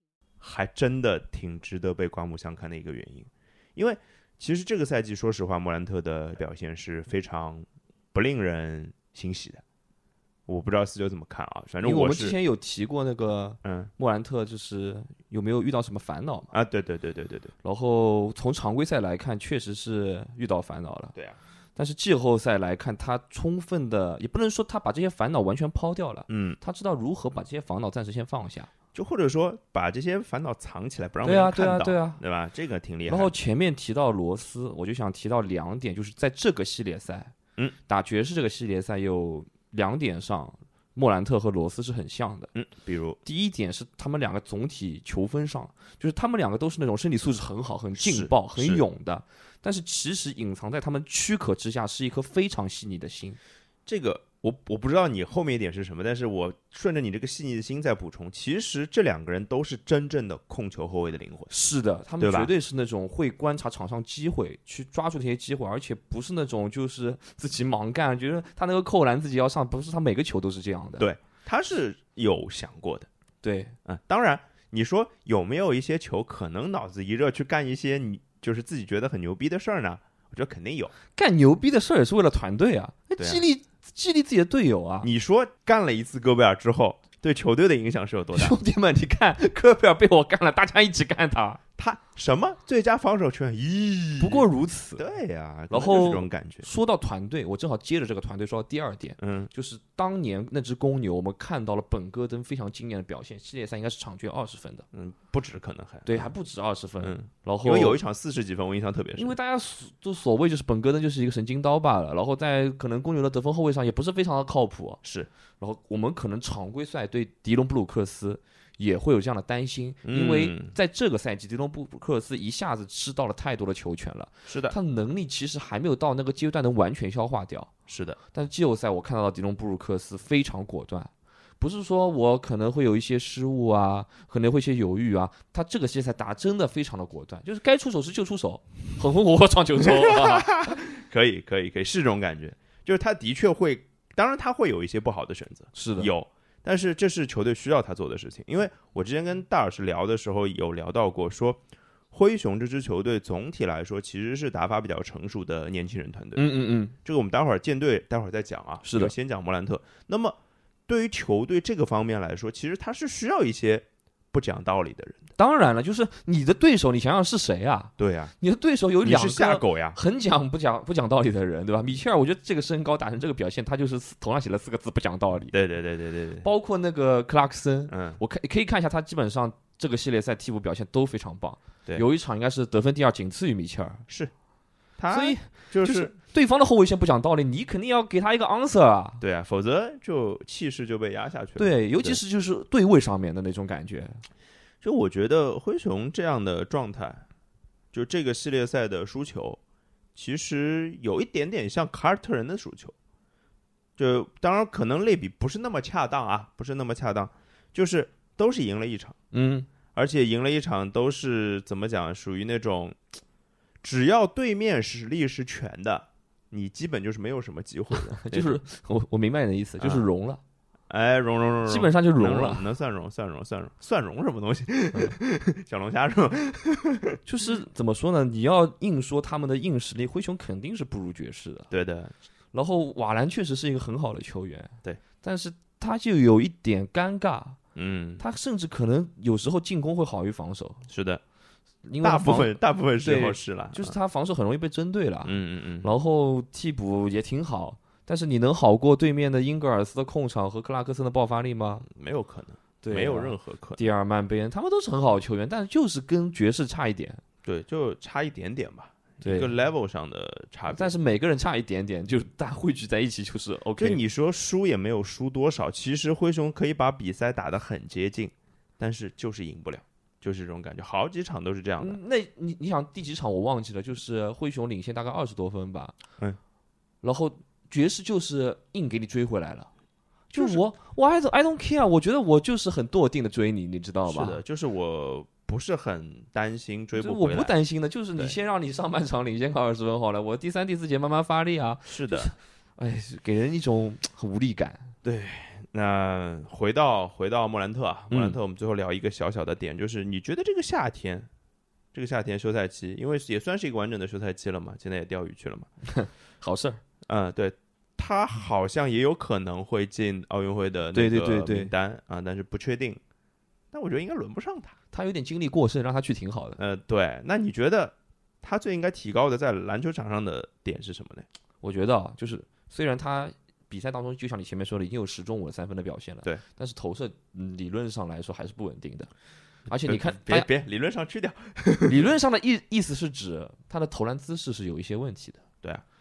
还真的挺值得被刮目相看的一个原因，因为其实这个赛季说实话，莫兰特的表现是非常不令人欣喜的。我不知道四九怎么看啊，反因正为我们之是前有提过那个嗯莫兰特，就是有没有遇到什么烦恼嘛？啊，对对对对对对然后从常规赛来看，确实是遇到烦恼了。对啊，但是季后赛来看，他充分的，也不能说他把这些烦恼完全抛掉了，嗯，他知道如何把这些烦恼暂时先放下。就或者说把这些烦恼藏起来，不让别对人啊，看对到，啊，对啊。对吧？这个挺厉害的。然后前面提到罗斯，我就想提到两点，就是在这个系列赛，嗯，打爵士这个系列赛有两点上，莫兰特和罗斯是很像的。嗯，比如第一点是他们两个总体球风上，就是他们两个都是那种身体素质很好、很劲爆、是很勇的，但是其实隐藏在他们躯壳之下是一颗非常细腻的心。这个我我不知道你后面一点是什么，但是我顺着你这个细腻的心在补充，其实这两个人都是真正的控球后卫的灵魂。是的，他对们吧绝对是那种会观察场上机会，去抓住这些机会，而且不是那种就是自己盲干，觉得他那个扣篮自己要上，不是他每个球都是这样的。对他是有想过的，对，嗯，当然你说有没有一些球可能脑子一热去干一些你就是自己觉得很牛逼的事儿呢？我觉得肯定有。干牛逼的事儿也是为了团队啊，那对啊激励激励自己的队友啊。你说干了一次戈贝尔之后，对球队的影响是有多大？ 兄弟们，你看科贝尔被我干了，大家一起干他。他什么最佳防守球员？咦，不过如此。对呀、然后可能就是这种感觉，说到团队，我正好接着这个团队说到第二点，嗯就是当年那只公牛，我们看到了本戈登非常惊艳的表现，系列赛应该是场均二十分的，嗯，不止可能还对，还不止二十分。嗯，然后因为有一场四十几分，我印象特别深因为。大家所就所谓就是本戈登就是一个神经刀罢了，然后在可能公牛的得分后卫上也不是非常的靠谱，啊是，然后我们可能常规赛对迪隆布鲁克斯也会有这样的担心，因为嗯在这个赛季迪隆布鲁克斯一下子吃到了太多的球权了，是的，他能力其实还没有到那个阶段能完全消化掉。是的，但是季后赛我看到了迪隆布鲁克斯非常果断，不是说我可能会有一些失误啊，可能会一些犹豫啊，他这个系列赛打真的非常的果断，就是该出手时就出手，很红火火上 九州、啊。可以，可以，可以，是这种感觉，就是他的确会，当然他会有一些不好的选择，是的，有，但是这是球队需要他做的事情。因为我之前跟大老师聊的时候有聊到过，说灰熊这支球队总体来说其实是打法比较成熟的年轻人团队。嗯嗯嗯，这个我们待会儿舰队待会儿再讲啊，是就的先讲莫兰特。那么对于球队这个方面来说，其实他是需要一些不讲道理的人。当然了，就是你的对手，你想想是谁啊？对呀、你的对手有你两是下个。狗呀，很讲不讲不讲道理的人，对吧？米切尔，我觉得这个身高打成这个表现，他就是四头上写了四个字不讲道理。对对对对对对，包括那个克拉克森，嗯，我看可以看一下他基本上这个系列赛替补表现都非常棒，对有一场应该是得分第二，仅次于米切尔，是，他所以啊就就是对方的后卫线不讲道理，你肯定要给他一个 answer 啊。对啊，否则就气势就被压下去了。，对，尤其是就是对位上面的那种感觉，就我觉得灰熊这样的状态，就这个系列赛的输球，其实有一点点像凯尔特人的输球。就当然可能类比不是那么恰当啊，不是那么恰当，就是都是赢了一场，嗯，而且赢了一场都是怎么讲，属于那种只要对面实力是全的，你基本就是没有什么机会 ，的那就是种我我明白你的意思，就是啊融了，哎，融融融，基本上就融融能了，能算融算融算融算融什么东西？嗯 小龙虾是吧？就是怎么说呢？你要硬说他们的硬实力，灰熊肯定是不如爵士的。对的，然后瓦兰确实是一个很好的球员，对，但是他就有一点尴尬，嗯，他甚至可能有时候进攻会好于防守，是的，因为大他部防分大部分时候对是了，就是啊他防守很容易被针对了，嗯嗯嗯，然后替补也挺好，但是你能好过对面的英格尔斯的控场和克拉克森的爆发力吗？没有可能，对啊，没有任何可能，第二曼贝恩他们都是很好的球员，但就是跟爵士差一点，对，就差一点点吧，一个对。 level 上的差别。但是每个人差一点点，就是大家汇聚在一起就是 OK。就你说输也没有输多少，其实灰熊可以把比赛打得很接近，但是就是赢不了，就是这种感觉，好几场都是这样的。嗯那你你想第几场我忘记了，就是灰熊领先大概二十多分吧，嗯，然后爵士就是硬给你追回来了。就就是是我，我 I don't I don't care，我觉得我就是很笃定的追你，你知道吧？是的，就是我不是很担心追就是不我回来。不担心的，就是你对先让你上半场领先个二十分好了，我第三、第四节慢慢发力啊，是的，哎，给人一种很无力感。那回到回到莫兰特啊，嗯莫兰特，我们最后聊一个小小的点，就是你觉得这个夏天，这个夏天休赛期，因为也算是一个完整的休赛期了嘛，现在也钓鱼去了嘛，好事儿，嗯，对。他好像也有可能会进奥运会的那对对对个对名单啊，但是不确定。但我觉得应该轮不上他。他有点精力过剩，让他去挺好的。呃，对，那你觉得他最应该提高的在篮球场上的点是什么呢？我觉得啊，就是虽然他比赛当中，就像你前面说的，已经有十中五的三分的表现了，对，但是投射嗯理论上来说还是不稳定的。而且你看，嗯别哎别别理论上去掉，理论上的意意思是指他的投篮姿势是有一些问题的。 对啊，